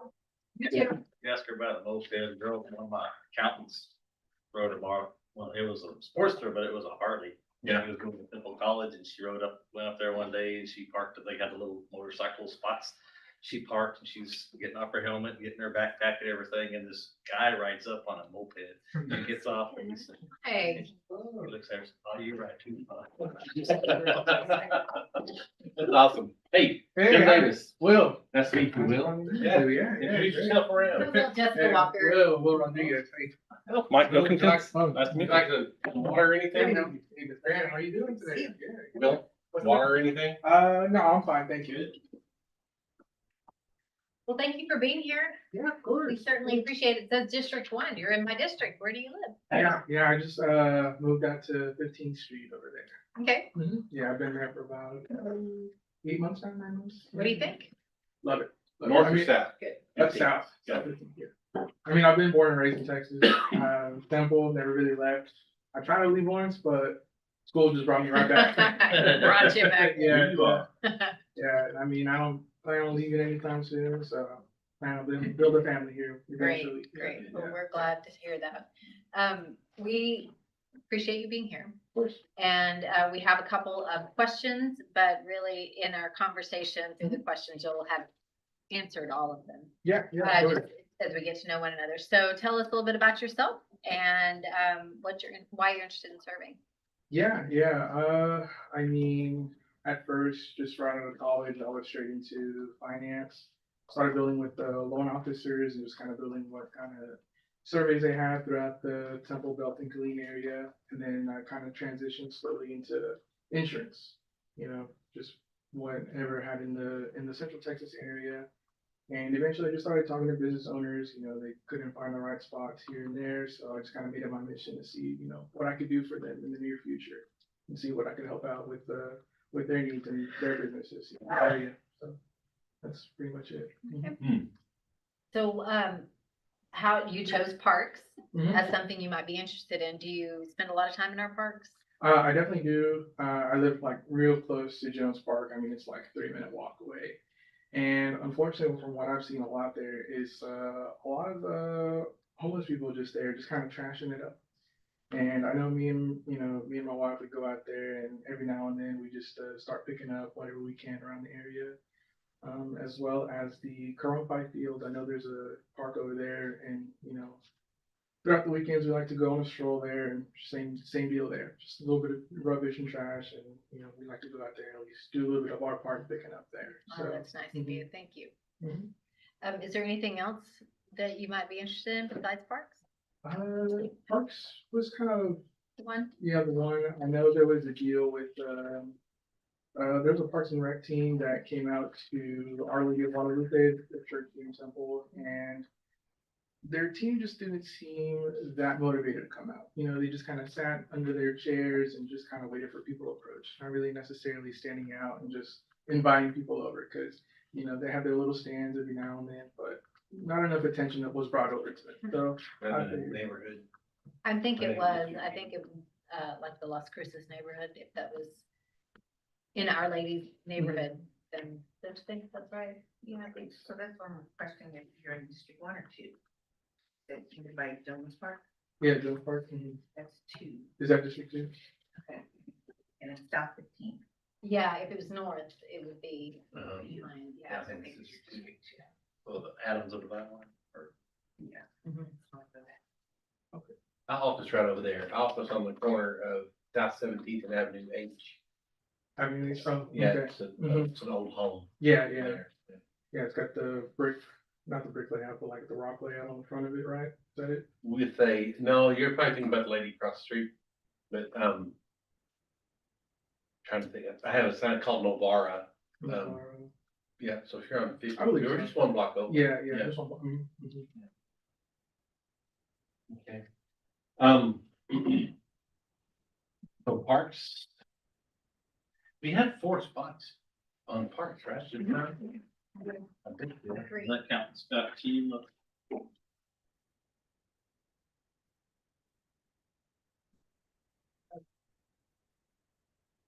ask her about the Lowstand girl, one of my accountants rode her bar, well, it was a sportster, but it was a Harley. Yeah. She was going to Temple College and she rode up, went up there one day and she parked, they had the little motorcycle spots. She parked and she's getting off her helmet, getting her backpack and everything, and this guy rides up on a moped and gets off and he's like, Hey, oh, looks like, oh, you ride too far. That's awesome. Hey, Jim Davis. Will. Nice to meet you, Will. Yeah, we are. Introduce yourself around. Jessica Walker. Well, well, I knew you. Mike Nice to meet you. Like Water or anything? How are you doing today? Will, water or anything? Uh, no, I'm fine, thank you. Well, thank you for being here. Yeah, of We course. certainly appreciate it. It says District One. You're in my district. Where do you live? Yeah, yeah, I just, uh, moved out to Fifteenth Street over there. Okay, Mm-hmm. Yeah, I've been there for about um, eight months now, nine months. what do you think? Love it. Love it. I North or mean, south? Up south. Yeah. I mean, I've been born and raised in Texas, um, Temple, never really left. I tried to leave once, but school just brought me right back. Brought you back. Yeah, You are. yeah, I mean, I don't plan on leaving anytime soon, so plan on building, build a family here eventually. Great, great. Well, Yeah. we're glad to hear that. Um, we appreciate you being here. course. And, uh, we have a couple of questions, but really in our conversation through the questions, you'll have answered all of them. Yeah, yeah, uh, sure. just as we get to know one another. So tell us a little bit about yourself and um, what you're, in- why you're interested in serving. yeah, yeah, uh, I mean, at first, just right out of college, I was straight into finance. Started building with the loan officers and just kind of building what kind of surveys they have throughout the Temple Belt and Killeen area. And then I kind of transitioned slowly into insurance, you know, just whatever had in the, in the central Texas area. And eventually I just started talking to business owners, you know, they couldn't find the right spots here and there, so I just kind of made it my mission to see, you know, what I could do for them in the near future. And see what I could help out with, uh, with their needs and their businesses, in the area, so that's pretty much it. So um, how you chose parks Mhm. as something you might be interested in. Do you spend a lot of time in our parks? Uh, I definitely do. Uh, I live like real close to Jones Park. I mean, it's like a three minute walk away. And unfortunately, from what I've seen a lot there is uh, a lot of uh, homeless people just there, just kind of trashing it up. And I know me and you know me and my wife would go out there, and every now and then we just uh, start picking up whatever we can around the area, um, as well as the Carmel Pike Field. I know there's a park over there, and you know throughout the weekends we like to go on a stroll there and same same deal there just a little bit of rubbish and trash and you know we like to go out there and we just do a little bit of our part picking up there Oh, so that's nice of Mm-hmm. you. Thank you. Mhm. Um, is there anything else that you might be interested in besides parks? uh, parks was kind of One? yeah the one i know there was a deal with um uh, there was a Parks and Rec team that came out to our League of Guadalupe, the church team temple, and their team just didn't seem that motivated to come out. You know, they just kind of sat under their chairs and just kind of waited for people to approach, not really necessarily standing out and just inviting people over because, you know, they have their little stands every now and then, but not enough attention that was brought over to them. So, Rather than Neighborhood. I think I it think that's was, your I name. think it, was, uh, like the Las Cruces neighborhood, if that was in Our Lady's Mm-hmm. neighborhood, then don't you think that's right? Yeah, I think, so that's one question, if you're in District One or Two. That you could buy Jones Park, yeah, Jones Park. mhm. that's two, Is that District 2? okay, and it's South Fifteen. Yeah, if it was north, it would be, Um, behind, yeah, yeah. I think it's District just- Two. Well, the Adams of the Bible. Mhm. My office right over there. Office on the corner of South Seventeenth and Avenue H. I mean, it's from, Yeah, okay. it's, a- uh, Mhm. it's an old home. yeah, yeah. there. Yeah, it's got the brick, not the brick layout, but like the rock layout on the front of it, right? Is that it? With a, no, you're probably thinking about the lady across the street, but, um, trying to think, I have a sign called Novara. Um, Yeah, so if you're on fifty, I believe you're so. just one block over. Um, yeah, yeah. yeah. this one, mhm, mhm. Okay. Um. So parks. We had four spots on parks, right? Didn't we? I think we had- Agree. That counts, uh, team of